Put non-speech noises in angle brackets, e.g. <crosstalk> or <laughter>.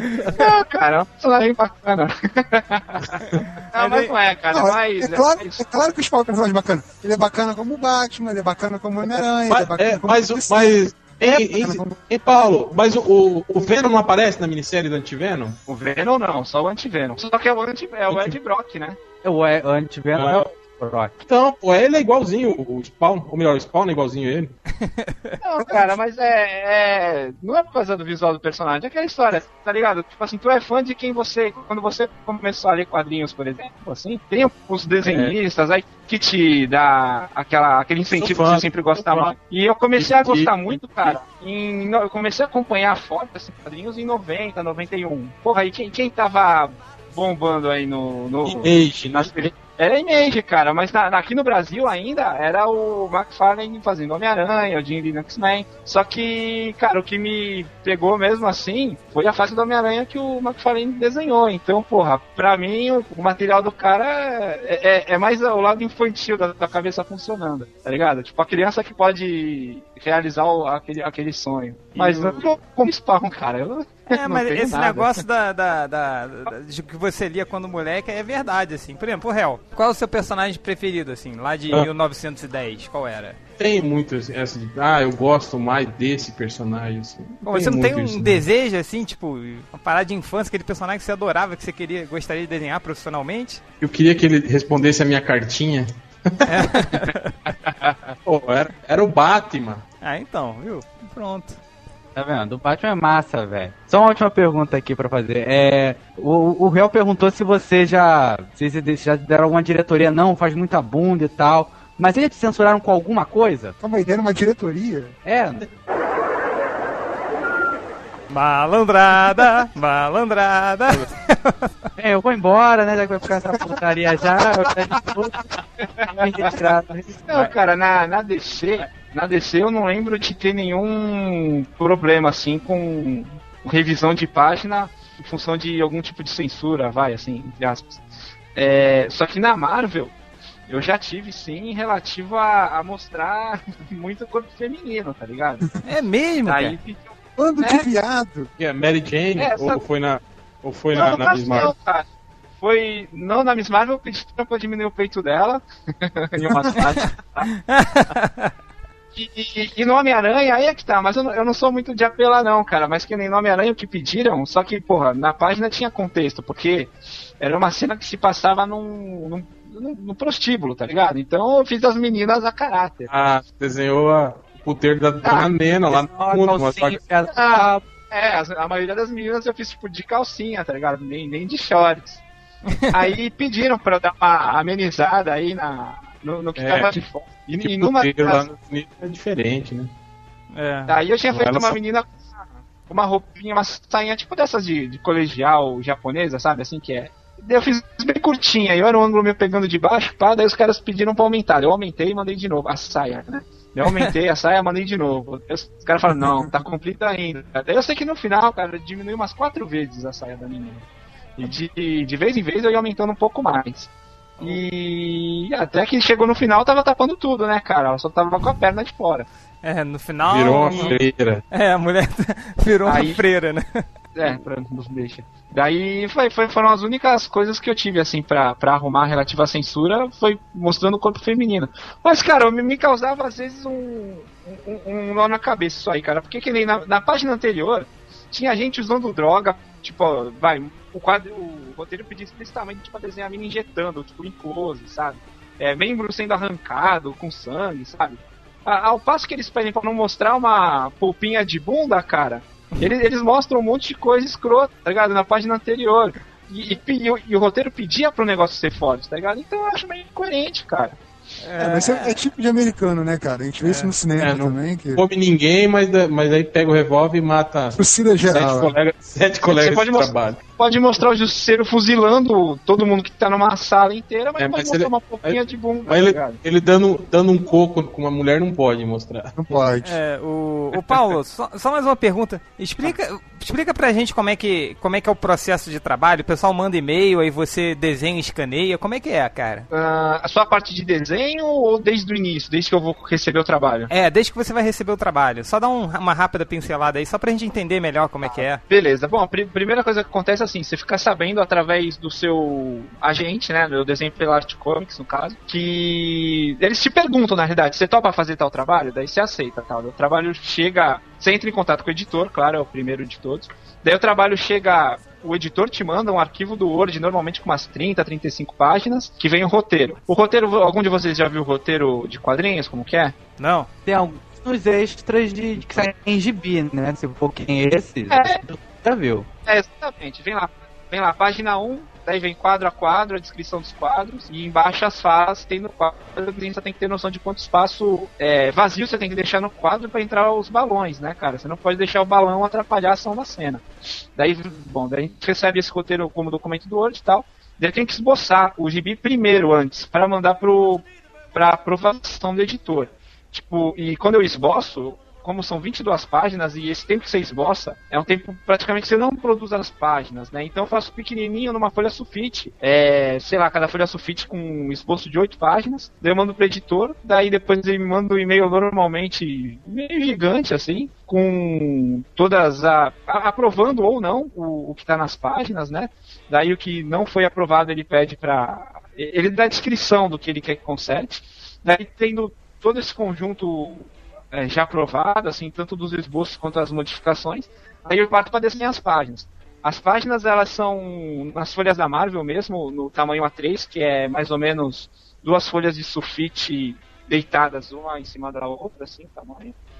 Não, cara, é um personagem bacana. <laughs> não, mas não é, cara, Não, mas. é, claro, é claro que o Spawn é um personagem bacana. Ele é bacana como o Batman, ele é bacana como o Homem-Aranha, ele é bacana é, como mas, o mas Hein, hein, Paulo, mas o, o, o Venom não aparece na minissérie do Antivenom? O Venom não, só o Antivenom. Só que é o, anti, é o Ed Brock, né? É o o Antivenom é o Brock. Então, pô, ele é igualzinho o Spawn, ou melhor, o Spawn é igualzinho a ele. Não, cara, mas é, é. Não é por causa do visual do personagem, é aquela história, tá ligado? Tipo assim, tu é fã de quem você. Quando você começou a ler quadrinhos, por exemplo, assim, tem os desenhistas aí que te dá aquela, aquele incentivo Sou que fã, você sempre sou gostava. fã. E eu comecei a gostar muito, cara. Em, eu comecei a acompanhar forte esses quadrinhos em 90, 91. Porra, aí quem, quem tava bombando aí no. no Image, nas Era Image, cara, mas na- aqui no Brasil ainda era o McFarlane fazendo Homem-Aranha, o Jim Lee. Só que, cara, o que me pegou mesmo assim foi a fase do Homem-Aranha que o McFarlane desenhou. Então, porra, pra mim o, o material do cara é, é- é mais o lado infantil da, da cabeça funcionando, tá ligado? Tipo, a criança que pode realizar o- aquele, aquele sonho. Mas o- não como spawn, cara. Eu, É, <laughs> não mas esse nada. negócio da, da, da- da- de que você lia quando moleque é verdade, assim. Por exemplo, o Hel, qual é o seu personagem preferido, assim, lá de Ah. 1910? Qual era? Tem muito esse- essa de, ah, eu gosto mais desse personagem. Assim. Bom, você não tem um isso, né? desejo, assim, tipo, uma parada de infância, aquele personagem que você adorava, que você queria, gostaria de desenhar profissionalmente? Eu queria que ele respondesse a minha cartinha. <laughs> <laughs> Pô, era, era o Batman. Ah, então, viu? Pronto. Tá vendo? O Batman é massa, velho. Só uma última pergunta aqui pra fazer. É, o, o Réu perguntou se você já. Se vocês já deram alguma diretoria, não, faz muita bunda e tal. Mas eles censuraram com alguma coisa? Calma aí, era uma diretoria? É. Malandrada, malandrada. <laughs> É, eu vou embora, né? Já que vai ficar essa putaria já. Eu quero. <laughs> Não, cara, na, na DC, na DC eu não lembro de ter nenhum problema assim com revisão de página em função de algum tipo de censura, vai, assim, entre aspas. É, só que na Marvel, eu já tive sim relativo a, a mostrar <laughs> muito corpo feminino, tá ligado? <laughs> É mesmo, Aí cara? Bando É. de viado. Que é Mary Jane? É, ou foi na. Ou foi Não, na, na Miss Marvel? não, cara. Foi. Não, na Miss Marvel eu pedi pra diminuir o peito dela. <laughs> em uma parte. E, e, e no Homem-Aranha, aí é que tá, mas eu não, eu não sou muito de apelar, não, cara. Mas que nem no Homem-Aranha o que pediram, só que, porra, na página tinha contexto, porque era uma cena que se passava num, num, num prostíbulo, tá ligado? Então eu fiz as meninas a caráter. Ah, desenhou a, o puteiro da, da Nena lá no fundo. Mas só que- Ah, é, a maioria das meninas eu fiz tipo de calcinha, tá ligado? Nem, nem de shorts. <laughs> aí pediram pra eu dar uma amenizada aí na, no, no que É. tava de fora. E, e que numa Unidos é diferente, né? É. Aí eu tinha feito Ela uma só- menina com uma roupinha, uma sainha tipo dessas de, de colegial japonesa, sabe? Assim que é. Daí eu fiz bem curtinha, e eu era um ângulo meio pegando de baixo, pá, daí os caras pediram pra aumentar. Eu aumentei e mandei de novo. A saia, né? Eu aumentei a saia, mandei de novo. Daí Os caras falaram, não, tá completa ainda. Daí eu sei que no final, cara, diminuiu umas quatro vezes a saia da menina. E de, de vez em vez eu ia aumentando um pouco mais. E até que chegou no final, tava tapando tudo, né, cara? Ela só tava com a perna de fora. É, no final. Virou uma freira. É, a mulher <laughs> virou uma Aí- freira, né? É, pra nos deixa. Daí foi, foi- foram as únicas coisas que eu tive, assim, pra, pra arrumar relativa à censura, foi mostrando o corpo feminino. Mas, cara, me, me causava às vezes um, um, um nó na cabeça isso aí, cara. Porque que nem na, na página anterior, tinha gente usando droga, tipo, vai, o quadro, o roteiro pedia explicitamente pra desenhar a mina injetando, tipo, em close, sabe? É, membro sendo arrancado com sangue, sabe? Ao passo que eles pedem pra não mostrar uma polpinha de bunda, cara, eles, eles mostram um monte de coisa escrota, tá ligado? Na página anterior. E, e, e o- e o roteiro pedia pro negócio ser forte, tá ligado? Então eu acho meio incoerente, cara. É, mas é, é tipo de americano, né, cara? A gente vê isso no cinema É, não também. Que... come ninguém, mas, mas aí pega o revólver e mata Torcida geral. sete colegas, sete colegas pode de mostrar- trabalho. Pode mostrar o justiceiro fuzilando todo mundo que tá numa sala inteira, mas É, não pode mas mostrar ele- uma pouquinha de bunda, tá Mas ele, ligado? ele dando, dando um coco com uma mulher não pode mostrar. Não pode. É, o, o Paulo, só, só mais uma pergunta. Explica, explica pra gente como é, que, como é que é o processo de trabalho. O pessoal manda e-mail, aí você desenha, escaneia. Como é que é, cara? Ah, a sua parte de desenho ou desde o início, desde que eu vou receber o trabalho? É, desde que você vai receber o trabalho. Só dá um- uma rápida pincelada aí, só pra gente entender melhor como é que é. Beleza, bom, a pri- primeira coisa que acontece é assim, você fica sabendo através do seu agente, né, do desenho pela Art Comics, no caso, que eles te perguntam, na realidade, você topa fazer tal trabalho? Daí você aceita, tal. O trabalho chega, você entra em contato com o editor, claro, é o primeiro de todos. Daí o trabalho chega, o editor te manda um arquivo do Word, normalmente com umas 30, 35 páginas, que vem o roteiro. O roteiro, algum de vocês já viu o roteiro de quadrinhos, como que é? Não. Tem alguns extras de, de que saem em gibi, né? Se for quem é esse, É. já viu. É, exatamente. Vem lá, vem lá, página 1, daí vem quadro a quadro, a descrição dos quadros, e embaixo as falas tem no quadro, você tem que ter noção de quanto espaço é, vazio você tem que deixar no quadro para entrar os balões, né, cara? Você não pode deixar o balão atrapalhar a ação da cena. Daí, bom, daí a gente recebe esse roteiro como documento do Word e tal, daí tem que esboçar o gibi primeiro antes, para mandar pro para aprovação do editor. Tipo, e quando eu esboço, como são 22 páginas e esse tempo que você esboça é um tempo praticamente que você não produz as páginas, né? Então eu faço pequenininho numa folha sulfite, é, sei lá, cada folha sulfite com um esboço de 8 páginas, daí eu mando pro editor, daí depois ele me manda um e-mail normalmente meio gigante assim, com todas a, a- aprovando ou não o, o que está nas páginas, né? Daí o que não foi aprovado ele pede para ele dá a descrição do que ele quer que conserte. Daí tendo todo esse conjunto é, já aprovado, assim, tanto dos esboços quanto das modificações, aí eu parto para desenhar as páginas. As páginas elas são nas folhas da Marvel mesmo, no tamanho A3, que é mais ou menos duas folhas de sulfite deitadas uma em cima da outra, assim, tamanho.